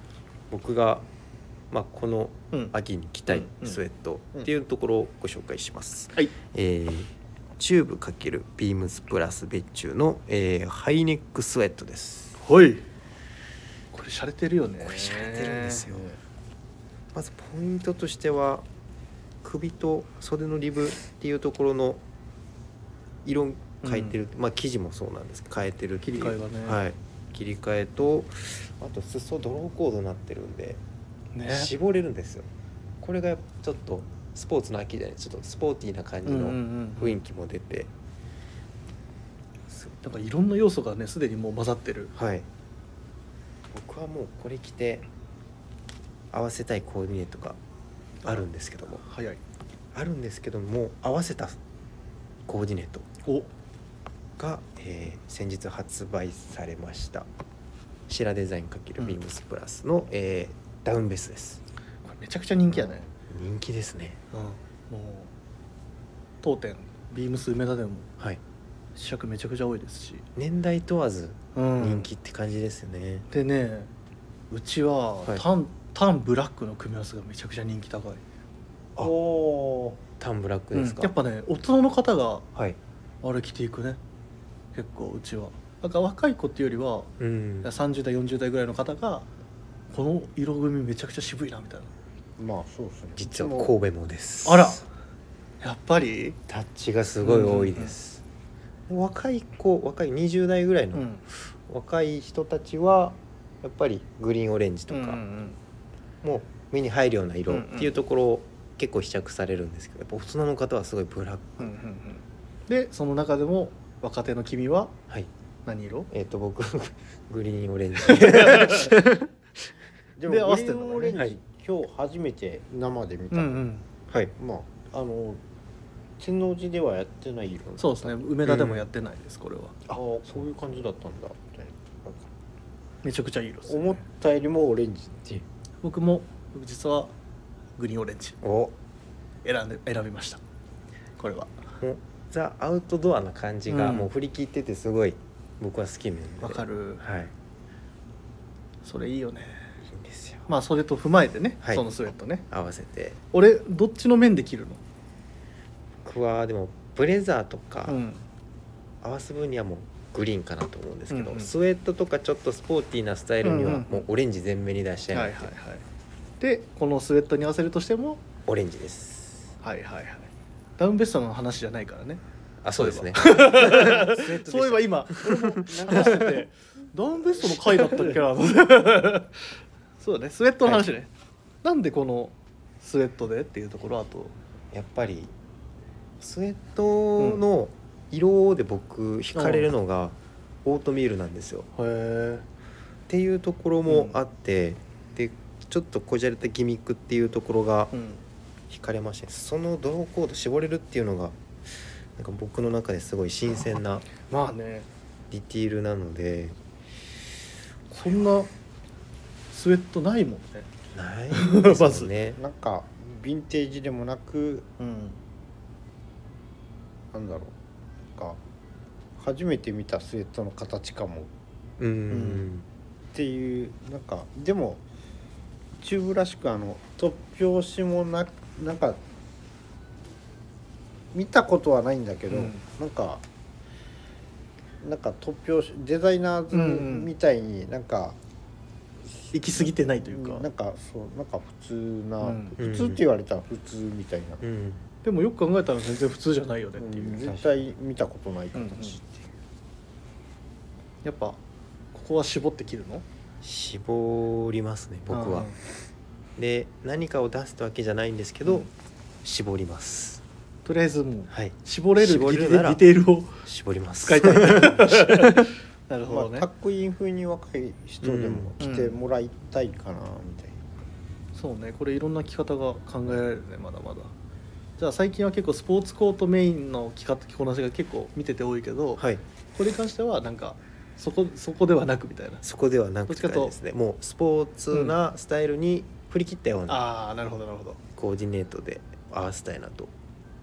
僕がまあこのうん。秋に着たいスウェットっていうところをご紹介します、はい。えーチューブ×ビームスプラス別注の、えーハイネックスウェットですほい。これ洒落てるよね。これ洒落てるんですよねまずポイントとしては首と袖のリブっていうところの色変えてる、まあ生地もそうなんですけど変えてるっていう切り替えがねはい、切り替えとあと裾ドローコードになってるんで、ね。絞れるんですよこれがちょっとスポーツの秋じゃないちょっとスポーティーな感うじんうんうのん。雰囲気も出て、なんかいろんな要素がねすでにもう混ざってる。はい僕はもうこれ着て合わせたいコーディネートがあるんですけども早い。あるんですけども合わせたコーディネートお。が、えー先日発売されましたシラデザインう×んビームスプラスの、えーダウンベースですこれめちゃくちゃ人気やね。人気ですねうん。もう当店ビームス梅田でも。はい試着めちゃくちゃ多いですし、年代問わず人人気って感じですよね、でねうちは、はいタンタンブラックの組み合わせがめちゃくちゃ人気高いあおータンブラックですか、うんやっぱね大人の方がはいあれ着ていくね結構うちはなんか若い子っていうよりはうん30代40代ぐらいの方がこの色組めちゃくちゃ渋いなみたいまあそうですね実はうちも神戸もですあらなやっぱりタッチがすごい多いです、若い子若い20代ぐらいうの、ん若い人たちはやっぱりグリーンオレンジとうんうんうか、んもう目に入るような色うっんうんていうところを結構試着されるんですけどやっぱ大人の方はすごいブラック、うんうんうんでその中でも若手の君ははい何色えっ、と僕 グリーンオレ ンジでで合もわグせリてーんだねンオレンジ今日初めて生で見た、んはいまああの天王寺ではやってない色そうですね梅田でもやってないです、これはああそういう感じだったんだみたいななんかめちゃくちゃいい色です思ったよりもオレンジっていう僕も実はグリーンオレンジお選んで選びましたこれはザ・アウトドアな感じがうんもう振り切っててすごい僕は好きなんでわかるはいいそれいいよねいんですよまあそれと踏まえてね、はいそのスウェットね合わせて俺どっちの面で着るの僕はでもブレザーとかうん合わす分にはもうグリーンかなと思うんですけど、うんうんスウェットとかちょっとスポーティーなスタイルにうんはうんもうオレンジ全面に出したはいいなっはていいう、はいでこのスウェットに合わせるとしてもオレンジですはいはいはいダウンベストの話じゃないからねあそうですね そういえば今俺も流しててダウンベストの回だったっけなそうだねスウェットの話ね、なんでこのスウェットでっていうところあとやっぱりスウェットの色で僕惹かれるのがオートミールなんですよ。へえっていうところもあって、でちょっとこじゃれたギミックっていうところがうん惹かれましてそのドローコード絞れるっていうのがなんか僕の中ですごい新鮮 なまあねディティールなのでそんなスウェットないもんねないですまよずねなんかヴィンテージでもなくうんなんだろうなんか初めて見たスウェットの形かもっうん、んていうなんかでもチューブらしくあの突拍子もななんか見たことはないんだけど、うんなんかなんか突拍子デザイナーズうんうんみたいになんか、行き過ぎてないというかなんかそうなんか普通な、うん普通って言われたら普通みたいな、うんでもよく考えたら全然普通じゃないよねっていう、うん絶対見たことない形、うんうんやっぱここは絞って切るの絞りますね僕は、で何かを出すってわけじゃないんですけど、うん絞りますとりあえずもうはい絞れる絞れデるィテならディテールを絞ります使いたいなるほどまね、あ、かっこいい風に若い人でもうん来てもらいたいかなみたいそうねこれいろんな着方が考えられるねまだまだじゃあ最近は結構スポーツコートメインの着方着こなしが結構見てて多いけど、はいこれに関してはなんかそこそこではなくみたいなそこではなくてどっちかとですねもうスポーツなスタイルに振り切ったようなああなるほどなるほどコーディネートで合わせたいなと